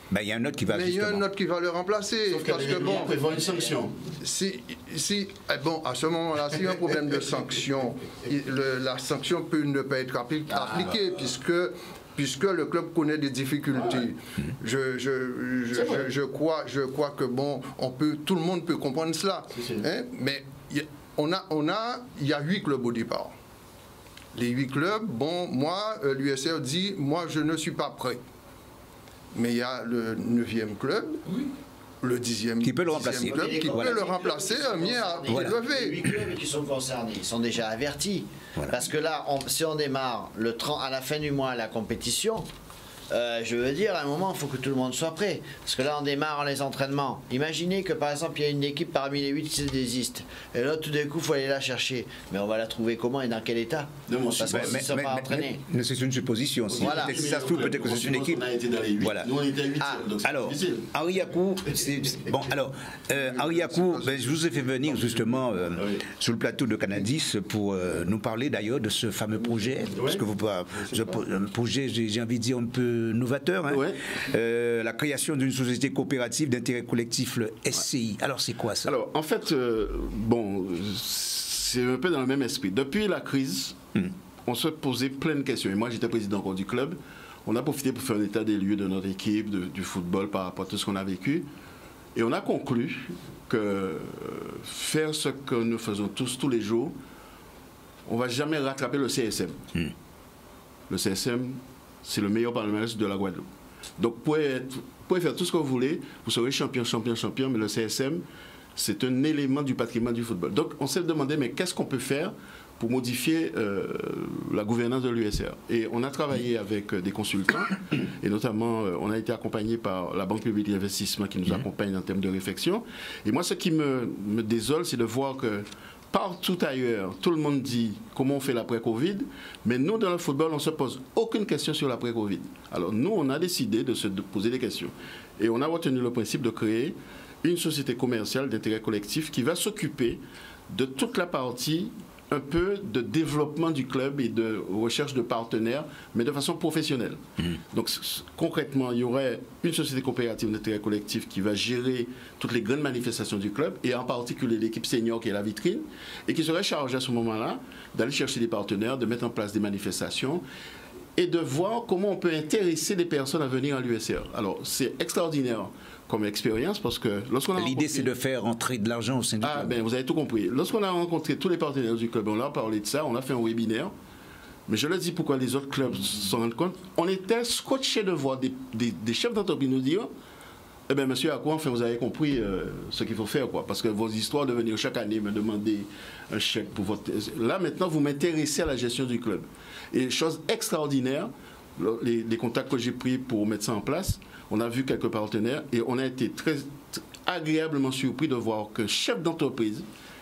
Ben, il y a un autre qui va Mais il y a un autre qui va le remplacer. Sauf que parce que bon, prévoient une sanction. si, si, eh bon, à ce moment-là, s'il y a un problème de sanction, le- la sanction peut ne pas être appli- appliquée puisque, puisque le club connaît des difficultés. Je, je, je, je- crois, je crois que bon, on peut, tout le monde peut comprendre cela. Hein, Mais on a, on a, il y a huit clubs au départ. Les huit clubs, bon, moi, euh, l'USR dit, moi, je ne suis pas prêt. Mais il y a le neuvième club, le dixième Qui peut le remplacer. club qui Voilà. peut le remplacer, un mien à Les relever. huit clubs qui sont concernés, ils sont déjà avertis. Parce que là, on- si on démarre le 30, à la fin du mois la compétition, euh, je veux dire, à un moment, il faut que tout le monde soit prêt. Parce que là, on démarre les entraînements. Imaginez que, par exemple, il y a une équipe parmi les huit qui se désiste. Et là, tout d'un coup, il faut aller la chercher. Mais on va la trouver comment et dans quel état Non, on Parce qu'ils ne sont pas entraînés. mais c'est une supposition. Si, Voilà. ça se trouve, peut-être que c'est une équipe. On a été dans les. Voilà. Nous, on était à 8 Ah, donc Alors, c'est- c'est- bon, alors, euh, ben, je vous ai fait venir justement euh, Oui. sur le plateau de Canadis pour euh, nous parler d'ailleurs de ce fameux projet, parce que vous, ce projet, j'ai envie de dire un peu novateur, hein. Ouais. Euh, la création d'une société coopérative d'intérêt collectif, le SCI. Alors, c'est quoi ça? Alors, en fait, euh, bon, c'est un peu dans le même esprit. Depuis la crise, on se posait plein de questions. Et moi, j'étais président encore du club. On a profité pour faire un état des lieux de notre équipe, de- du football par rapport à tout ce qu'on a vécu. Et on a conclu que euh, faire ce que nous faisons tous, tous les jours, on va jamais rattraper le CSM. Le CSM, c'est le meilleur palmarès de la Guadeloupe. Donc, vous pouvez, être- vous pouvez faire tout ce que vous voulez, vous serez champion, champion, champion, mais le CSM, c'est un élément du patrimoine du football. Donc, on s'est demandé, mais qu'est-ce qu'on peut faire pour modifier euh, la gouvernance de l'USR Et on a travaillé avec euh, des consultants, et notamment, euh, on a été accompagné par la Banque publique d'investissement qui nous accompagne en termes de réflexion. Et moi, ce qui me, me désole, c'est de voir que Partout ailleurs, tout le monde dit comment on fait l'après-Covid, mais nous, dans le football, on ne se pose aucune question sur l'après-Covid. Alors nous, on a décidé de se poser des questions. Et on a retenu le principe de créer une société commerciale d'intérêt collectif qui va s'occuper de toute la partie un peu de développement du club et de recherche de partenaires, mais de façon professionnelle. Donc c- c- concrètement, il y aurait une société coopérative d'intérêt collectif qui va gérer toutes les grandes manifestations du club, et en particulier l'équipe senior qui est la vitrine, et qui serait chargée à ce moment-là d'aller chercher des partenaires, de mettre en place des manifestations, et de voir comment on peut intéresser les personnes à venir à l'USR. Alors c'est extraordinaire comme expérience parce que lorsqu'on a L'idée, c'est de faire entrer de l'argent au sein du ah, club. ben, vous avez tout compris. Lorsqu'on a rencontré tous les partenaires du club, on leur a parlé de ça, on a fait un webinaire. Mais je leur dis pourquoi les autres clubs se rendent compte. On était scotchés de voir des, des- des chefs d'entreprise nous dire Eh bien, monsieur, à quoi enfin, vous avez compris euh, ce qu'il faut faire, quoi. Parce que vos histoires de venir chaque année me demander un chèque pour votre. Là, maintenant, vous m'intéressez à la gestion du club. Et chose extraordinaire, le- les, les contacts que j'ai pris pour mettre ça en place, on a vu quelques partenaires et on a été très agréablement surpris de voir qu'un chef d'entreprise